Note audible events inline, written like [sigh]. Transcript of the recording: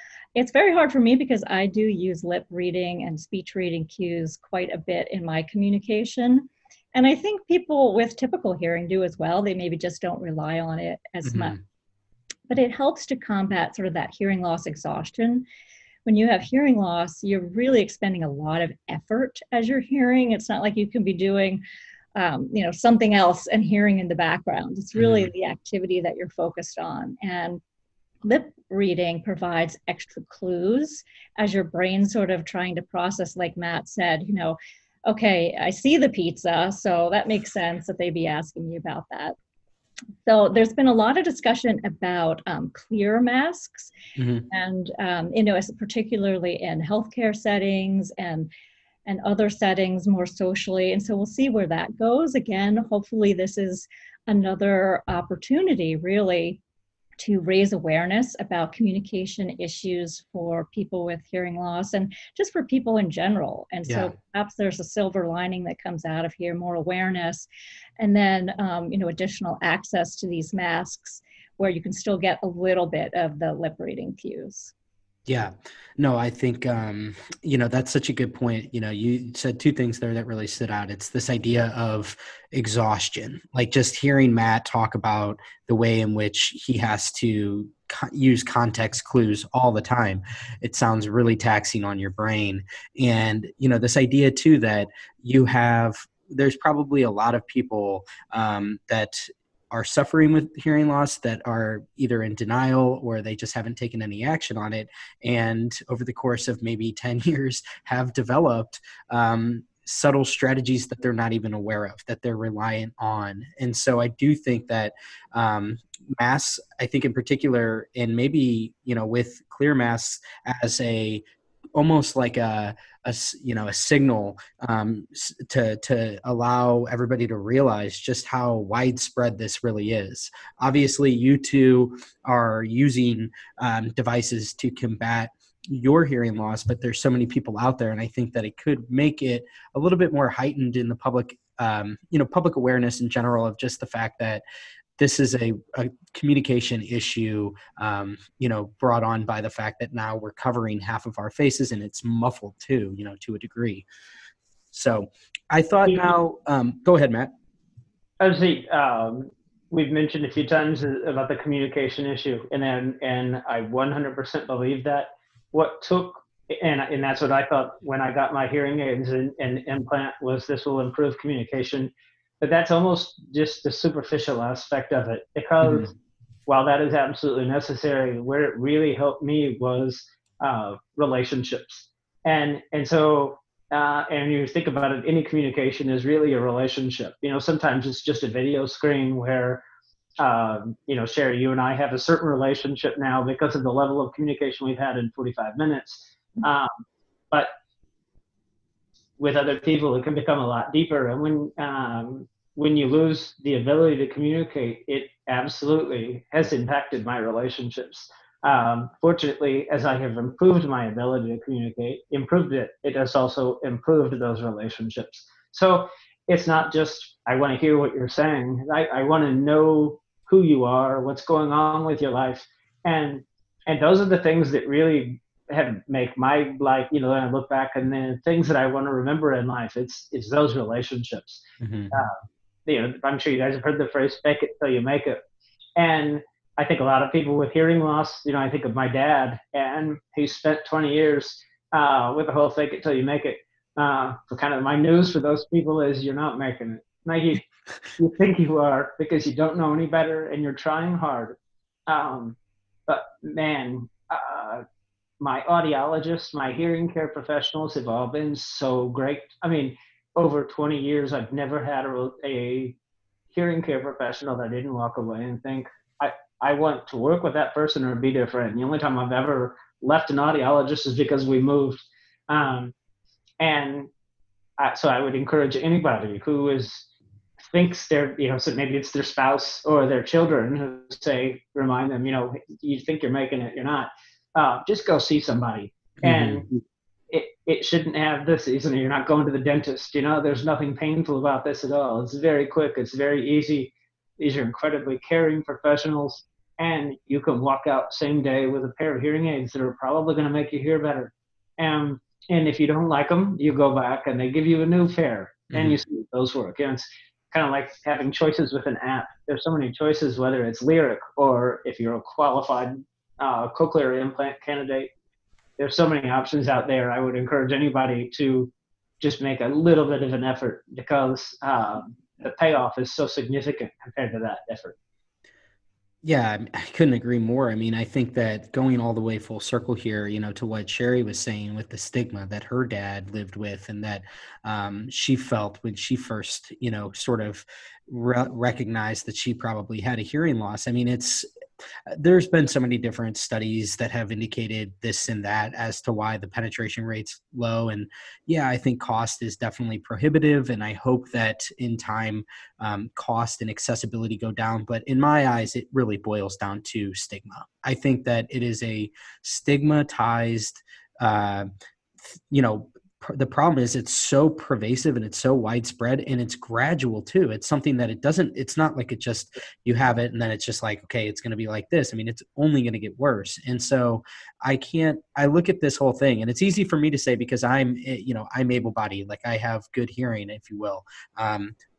it's very hard for me because I do use lip reading and speech reading cues quite a bit in my communication. And I think people with typical hearing do as well. They maybe just don't rely on it as mm-hmm. much. But it helps to combat sort of that hearing loss exhaustion. When you have hearing loss, you're really expending a lot of effort as you're hearing. It's not like you can be doing um, you know something else and hearing in the background it's really mm-hmm. the activity that you're focused on and lip reading provides extra clues as your brain sort of trying to process like matt said you know okay, I see the pizza, so that makes sense that they'd be asking me about that. So there's been a lot of discussion about um, clear masks, mm-hmm. and um, you know, particularly in healthcare settings and and other settings more socially. And so we'll see where that goes. Again, hopefully this is another opportunity, really, to raise awareness about communication issues for people with hearing loss and just for people in general. And yeah. so perhaps there's a silver lining that comes out of here, more awareness, and then um, you know additional access to these masks where you can still get a little bit of the lip reading cues. Yeah, no, I think um, you know that's such a good point. You know, you said two things there that really stood out. It's this idea of exhaustion, like just hearing Matt talk about the way in which he has to co- use context clues all the time. It sounds really taxing on your brain, and you know this idea too that you have there's probably a lot of people um, that are suffering with hearing loss that are either in denial or they just haven't taken any action on it. And over the course of maybe [laughs] 10 years have developed um, subtle strategies that they're not even aware of that they're reliant on. And so i do think that um, mass i think in particular and maybe you know with clear mass as a almost like a, a you know a signal um, to to allow everybody to realize just how widespread this really is. Obviously, you two are using um, devices to combat your hearing loss, but there's so many people out there, and I think that it could make it a little bit more heightened in the public, um, you know, public awareness in general of just the fact that this is a, a communication issue, um, you know, brought on by the fact that now we're covering half of our faces and it's muffled too, you know, to a degree. So I thought now, um, go ahead, Matt. Obviously, um, we've mentioned a few times about the communication issue, and then, and I 100% believe that. What took and and that's what I thought when I got my hearing aids and, and implant was this will improve communication but that's almost just the superficial aspect of it because mm-hmm. while that is absolutely necessary where it really helped me was uh, relationships and and so uh, and you think about it any communication is really a relationship you know sometimes it's just a video screen where um, you know shari you and i have a certain relationship now because of the level of communication we've had in 45 minutes mm-hmm. um, but with other people, it can become a lot deeper. And when um, when you lose the ability to communicate, it absolutely has impacted my relationships. Um, fortunately, as I have improved my ability to communicate, improved it, it has also improved those relationships. So it's not just I want to hear what you're saying. I, I want to know who you are, what's going on with your life, and and those are the things that really have make my life. You know, when I look back and the things that I want to remember in life, it's it's those relationships. Mm-hmm. Uh, you know, I'm sure you guys have heard the phrase "fake it till you make it," and I think a lot of people with hearing loss. You know, I think of my dad, and he spent 20 years uh, with the whole "fake it till you make it." Uh, so kind of my news for those people is you're not making it. Like you, [laughs] you think you are because you don't know any better and you're trying hard. Um, but man, uh, my audiologists, my hearing care professionals have all been so great. I mean, over 20 years, I've never had a, a hearing care professional that didn't walk away and think, I, I want to work with that person or be their friend. The only time I've ever left an audiologist is because we moved. Um, and I, so I would encourage anybody who is thinks they're, you know, so maybe it's their spouse or their children who say, remind them, you know, you think you're making it, you're not. Uh, just go see somebody. Mm-hmm. And it, shouldn't have this, isn't? You're not going to the dentist, you know, there's nothing painful about this at all. It's very quick, it's very easy. These are incredibly caring professionals. And you can walk out same day with a pair of hearing aids that are probably going to make you hear better. And and if you don't like them, you go back and they give you a new pair, mm-hmm. and you see those work. And it's kind of like having choices with an app. There's so many choices, whether it's Lyric or if you're a qualified uh, cochlear implant candidate. There's so many options out there. I would encourage anybody to just make a little bit of an effort because um, the payoff is so significant compared to that effort. Yeah, I couldn't agree more. I mean, I think that going all the way full circle here, you know, to what Shari was saying with the stigma that her dad lived with and that um, she felt when she first, you know, sort of re- recognized that she probably had a hearing loss. I mean, it's there's been so many different studies that have indicated this and that as to why the penetration rate's low and yeah i think cost is definitely prohibitive and i hope that in time um, cost and accessibility go down but in my eyes it really boils down to stigma. I think that it is a stigmatized uh, you know the problem is it's so pervasive and it's so widespread and it's gradual too. It's something that it doesn't it's not like it just you have it and then it's just like okay it's going to be like this. I mean it's only going to get worse. And so i can't i look at this whole thing and it's easy for me to say because i'm eh, you know i'm able bodied like i have good hearing if you will. Um,